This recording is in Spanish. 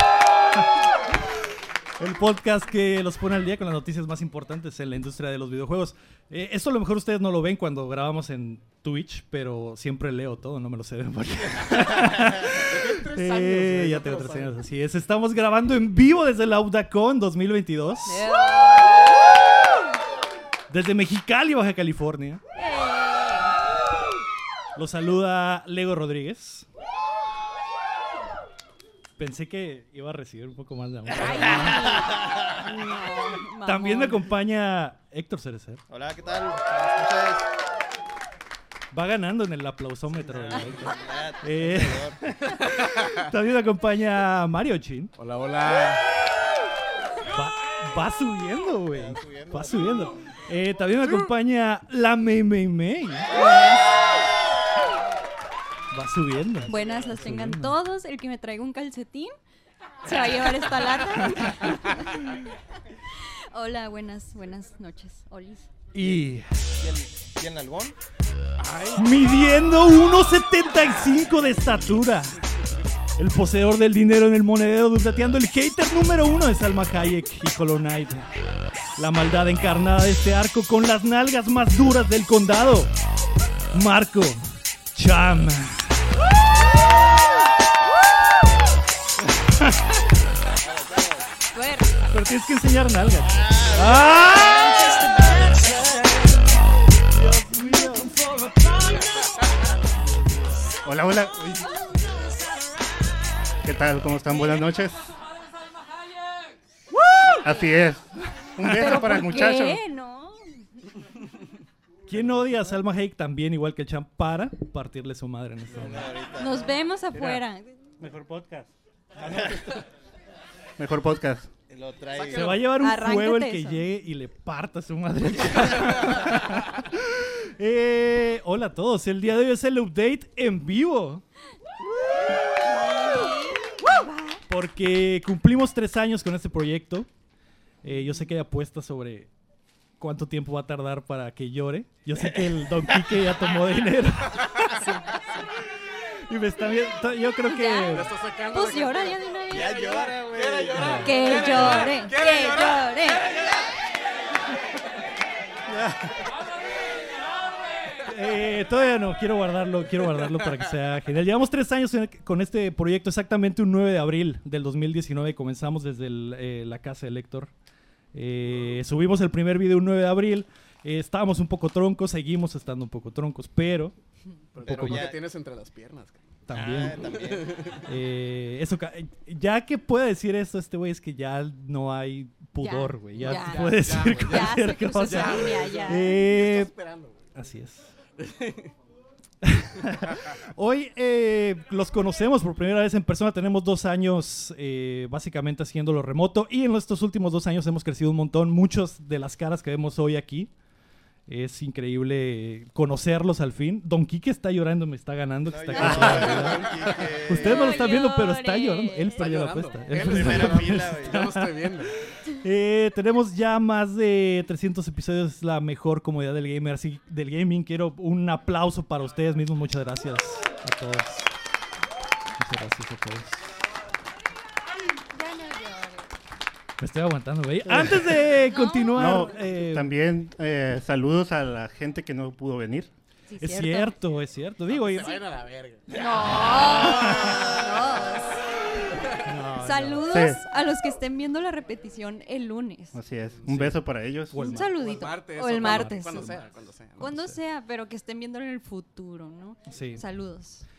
El podcast que los pone al día con las noticias más importantes en la industria de los videojuegos. Eh, esto a lo mejor ustedes no lo ven cuando grabamos en Twitch, pero siempre leo todo, no me lo sé de memoria. tres años, Eh, güey, ya no te lo tengo tres sabes. años, así es. Estamos grabando en vivo desde la UDACON 2022. Desde Mexicali, Baja California. Los saluda Lego Rodríguez. Pensé que iba a recibir un poco más de amor. Mamón. También me acompaña Héctor Cerecer. Hola, ¿qué tal? Buenas noches. Va ganando en el aplausómetro. del Héctor. Ah, Eh, también me acompaña Mario Chin. Hola, hola. Va, va subiendo, güey. subiendo. Va subiendo. Eh, también me acompaña la Mei Mei Mei. Va subiendo. Buenas las tengan todos. El que me traiga un calcetín se va a llevar esta lata. Hola, buenas, buenas noches, Olis. Y ¿Y el, y el nalgón? midiendo 1.75 de estatura. El poseedor del dinero en el monedero, dubdateando el hater número uno de Salma Hayek y Hollow Knight. La maldad encarnada de este arco con las nalgas más duras del condado. Marco Cham. Fuerte. Pero tienes que enseñar nalgas. ¡Ah! Dios mío. Hola, hola. Uy. ¿Qué tal? ¿Cómo están? Buenas noches. Así es. Un beso para el muchacho. ¿Qué? No. ¿Quién odia a Salma Hayek también, igual que el Cham, para partirle su madre en este momento? Nos vemos afuera. Mejor podcast. Mejor podcast. Y Lo trae. Se va a llevar un Arráncate juego el que eso. llegue y le parta su madre. Eh, hola a todos, el día de hoy es el update en vivo. Porque cumplimos tres años con este proyecto. Eh, yo sé que hay apuestas sobre cuánto tiempo va a tardar para que llore. Yo sé que el Don Quique ya tomó dinero. y me está viendo. Yo creo que. Ya. Está sacando Ah. Pues de- llora ya de una vez. Ya llora, güey. Que llore, ¿Quiere que llorar? llore. Eh, todavía no, quiero guardarlo, quiero guardarlo para que sea genial. Llevamos tres años en- con este proyecto, exactamente un 9 de abril del 2019. Comenzamos desde el, eh, la casa del Héctor. Eh, subimos el primer video un 9 de abril. Eh, estábamos un poco troncos, seguimos estando un poco troncos, pero Pero Poco ya más. tienes entre las piernas. cabrón. también. Ah, también. eh, eso, ca- ya que pueda decir esto, este güey, es que ya no hay pudor, güey. Ya, ya, puede ya, decir güey, Ya cualquier se puso cosa. seria, ya. Eh, Estás esperando, güey. Así es. Hoy eh, los conocemos por primera vez en persona. Tenemos dos años eh, básicamente haciéndolo remoto y en estos últimos dos años hemos crecido un montón. Muchas de las caras que vemos hoy aquí. Es increíble conocerlos al fin. Don Quique está llorando, me está ganando. que está No llores, creciendo. don Quique. Ustedes no lo están viendo, pero está llores. llorando. Él está Está llorando. llorando. apuesta. Él Él está está Primera llorando. fila, güey. Yo lo estoy viendo. Eh, tenemos ya más de 300 episodios, la mejor comodidad del gamer, así- del gaming. Quiero un aplauso para ustedes mismos. Muchas gracias a todos. Muchas gracias a todos. Me estoy aguantando, güey. Antes de No. continuar, No, eh, También eh, saludos a la gente que no pudo venir. Sí, es cierto, es cierto. Digo, y- Ah, pues Se vayan a la verga. No. Saludos Sí. a los que estén viendo la repetición el lunes. Así es. Un beso para ellos. O el Un mar- O el saludito. martes. O el martes. Cuando sea, cuando sea. ¿no? Cuando sea, pero que estén viéndolo en el futuro, ¿no? sí. Saludos.